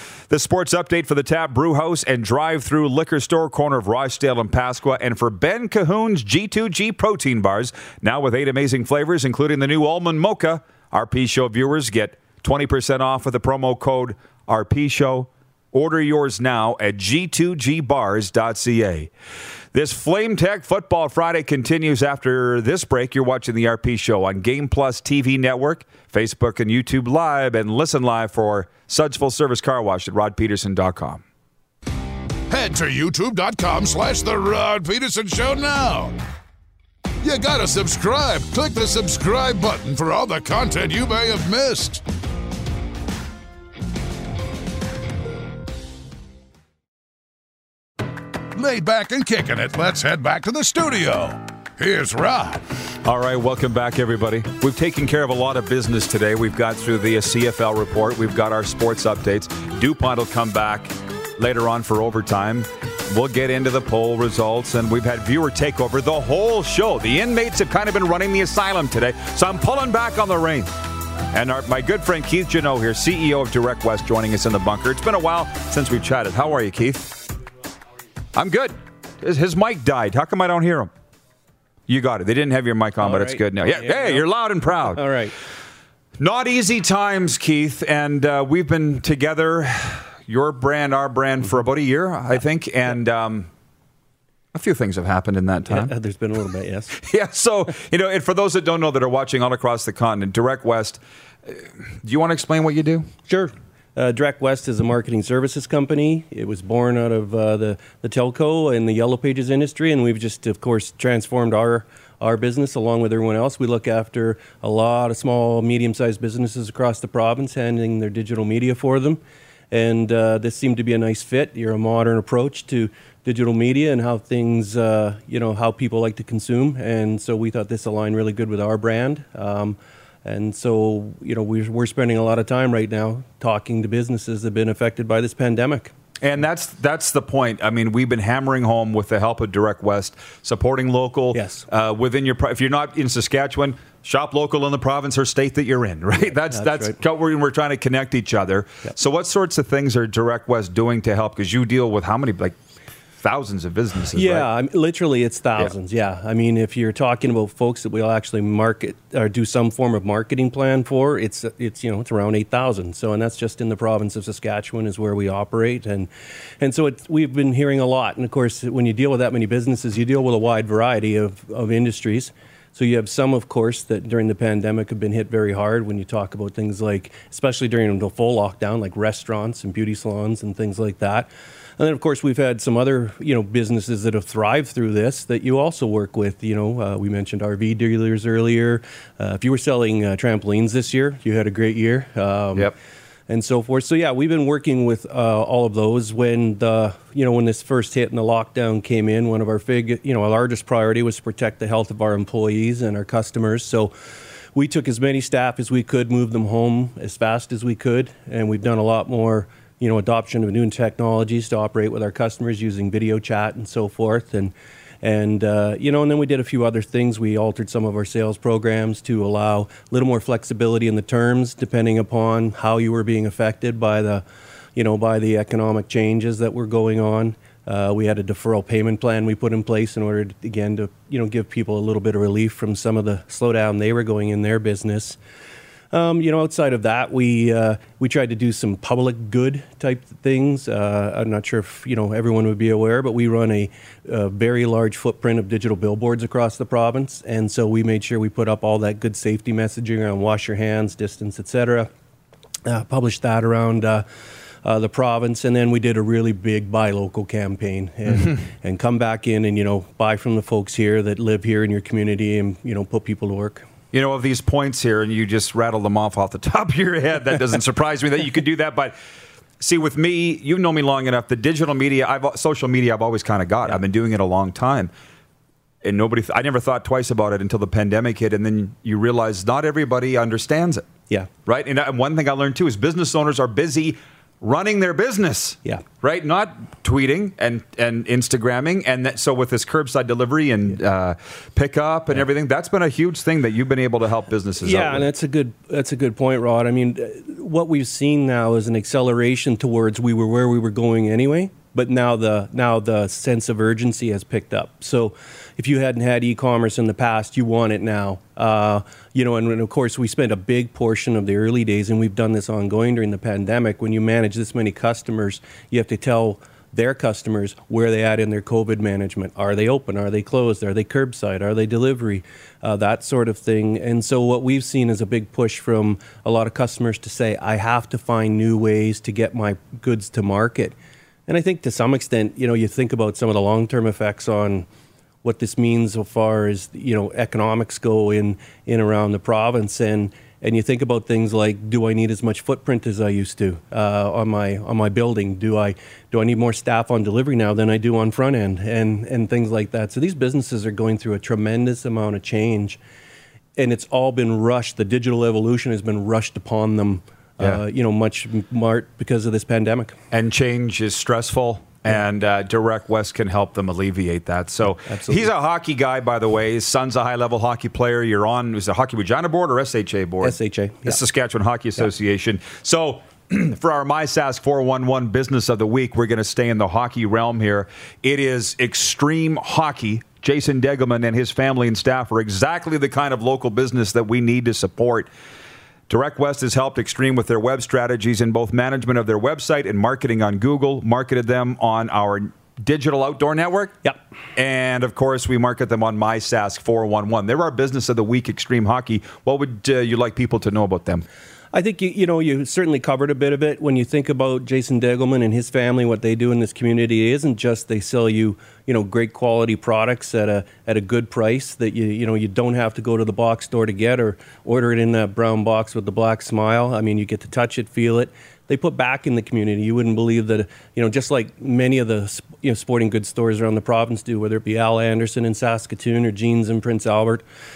The sports update for the Tap Brew House and drive through liquor store corner of Rochdale and Pasqua, and for Ben Cahoon's G2G protein bars, now with eight amazing flavors, including the new almond mocha. RP Show viewers get 20% off with the promo code RP Show. Order yours now at g2gbars.ca. This Flame Tech Football Friday continues after this break. You're watching the RP Show on Game Plus TV Network, Facebook, and YouTube Live, and listen live for Suds Full Service Car Wash at rodpeterson.com. Head to youtube.com slash The Rod Peterson Show now. You gotta subscribe. Click the subscribe button for all the content you may have missed. Laid back and kicking it, let's head back to the studio. Here's Rod. All right, welcome back, everybody. We've taken care of a lot of business today. We've got through the CFL report, we've got our sports updates. DuPont will come back later on for overtime. We'll get into the poll results, and we've had viewer takeover the whole show. The inmates have kind of been running the asylum today, so I'm pulling back on the reins. And our, my good friend Keith Jeannot here, CEO of Direct West, joining us in the bunker. It's been a while since we've chatted. How are you, Keith? I'm good. His, his mic died. How come I don't hear him? You got it. They didn't have your mic on, All but it's good now. Yeah, Yeah, hey, no. you're loud and proud. All right. Not easy times, Keith, and uh, we've been together, your brand, our brand, for about a year, I think, and um, a few things have happened in that time. Uh, There's been a little bit, yes. Yeah, so you know, and for those that don't know that are watching all across the continent, Direct West, uh, do you want to explain what you do? Sure. Uh, Direct West is a marketing services company. It was born out of uh, the, the telco and the Yellow Pages industry, and we've just, of course, transformed our our business along with everyone else. We look after a lot of small, medium-sized businesses across the province, handling their digital media for them. And uh, this seemed to be a nice fit. You're a modern approach to digital media and how things, uh, you know, how people like to consume. And so we thought this aligned really good with our brand. Um, and so, you know, we're, we're spending a lot of time right now talking to businesses that have been affected by this pandemic. And that's that's the point. I mean, we've been hammering home with the help of Direct West, supporting local. Yes. Uh, within your, if you're not in Saskatchewan, shop local in the province or state that you're in. Right. That's that's, That's right. we're, we're trying to connect each other. So, what sorts of things are Direct West doing to help? Because you deal with how many like thousands of businesses. Yeah, right? I mean, literally, it's thousands. Yeah. I mean, if you're talking about folks that we'll actually market or do some form of marketing plan for, it's it's you know it's around eight thousand. So, and that's just in the province of Saskatchewan is where we operate, and and so it, we've been hearing a lot. And of course, when you deal with that many businesses, you deal with a wide variety of of industries. So you have some, of course, that during the pandemic have been hit very hard. When you talk about things like, especially during the full lockdown, like restaurants and beauty salons and things like that. And then, of course, we've had some other, you know, businesses that have thrived through this that you also work with. You know, uh, we mentioned RV dealers earlier. Uh, if you were selling uh, trampolines this year, you had a great year. Um, Yep. And so forth. So yeah, we've been working with uh, all of those. When the, you know, when this first hit and the lockdown came in, one of our big, you know, our largest priority was to protect the health of our employees and our customers. So we took as many staff as we could, moved them home as fast as we could, and we've done a lot more, you know, adoption of new technologies to operate with our customers using video chat and so forth. And and uh, you know, and then we did a few other things. We altered some of our sales programs to allow a little more flexibility in the terms, depending upon how you were being affected by the, you know, by the economic changes that were going on. Uh, we had a deferral payment plan we put in place in order, to, again, to you know give people a little bit of relief from some of the slowdown they were going in their business. Um, you know, outside of that, we uh, we tried to do some public good type things. Uh, I'm not sure if you know everyone would be aware, but we run a, a very large footprint of digital billboards across the province, and so we made sure we put up all that good safety messaging around wash your hands, distance, etc. Uh, published that around. Uh, uh, the province, and then we did a really big buy local campaign, and and come back in and you know buy from the folks here that live here in your community, and you know put people to work. You know, of these points here, and you just rattled them off off the top of your head. That doesn't surprise me that you could do that, but. See, with me, you know me long enough. The digital media, I've social media, I've always kind of got. Yeah. I've been doing it a long time, and nobody. I never thought twice about it until the pandemic hit, and then you realize not everybody understands it. Yeah. Right. And uh, one thing I learned too is business owners are busy running their business. Yeah. Right? Not tweeting and, and Instagramming. And that, so with this curbside delivery and uh, pickup and yeah. everything, that's been a huge thing that you've been able to help businesses Yeah, and that's a good that's a good point, Rod. I mean, what we've seen now is an acceleration towards we were where we were going anyway but now the now the sense of urgency has picked up. So, if you hadn't had e-commerce in the past, you want it now. Uh, you know, and, and, of course, we spent a big portion of the early days, and we've done this ongoing during the pandemic. When you manage this many customers, you have to tell their customers where they at in their COVID management. Are they open? Are they closed? Are they curbside? Are they delivery? Uh, that sort of thing. And so what we've seen is a big push from a lot of customers to say, I have to find new ways to get my goods to market. And I think to some extent, you know, you think about some of the long term effects on what this means so far as you know economics go in in around the province and and you think about things like do I need as much footprint as I used to uh, on my on my building do I do I need more staff on delivery now than I do on front end and and things like that so these businesses are going through a tremendous amount of change and it's all been rushed the digital evolution has been rushed upon them yeah. uh, you know, much smart because of this pandemic. And change is stressful. And uh, Direct West can help them alleviate that. So Absolutely. he's a hockey guy, by the way. His son's a high level hockey player. You're on, is it Hockey Regina board or SHA board? SHA. Yeah. The Saskatchewan Hockey Association. Yeah. So for our MySask 411 business of the week, we're going to stay in the hockey realm here. It is extreme hockey. Jason Degelman and his family and staff are exactly the kind of local business that we need to support. Direct West has helped Extreme with their web strategies in both management of their website and marketing on Google, marketed them on our digital outdoor network. Yep. And of course, we market them on MySask 411. They're our business of the week, Extreme Hockey. What would uh, you like people to know about them? I think you, you know you certainly covered a bit of it when you think about Jason Degelman and his family. What they do in this community it isn't just they sell you you know great quality products at a at a good price that you you know you don't have to go to the box store to get or order it in that brown box with the black smile. I mean, you get to touch it, feel it. They put back in the community. You wouldn't believe that you know just like many of the you know sporting goods stores around the province do, whether it be Al Anderson in Saskatoon or Jeans in Prince Albert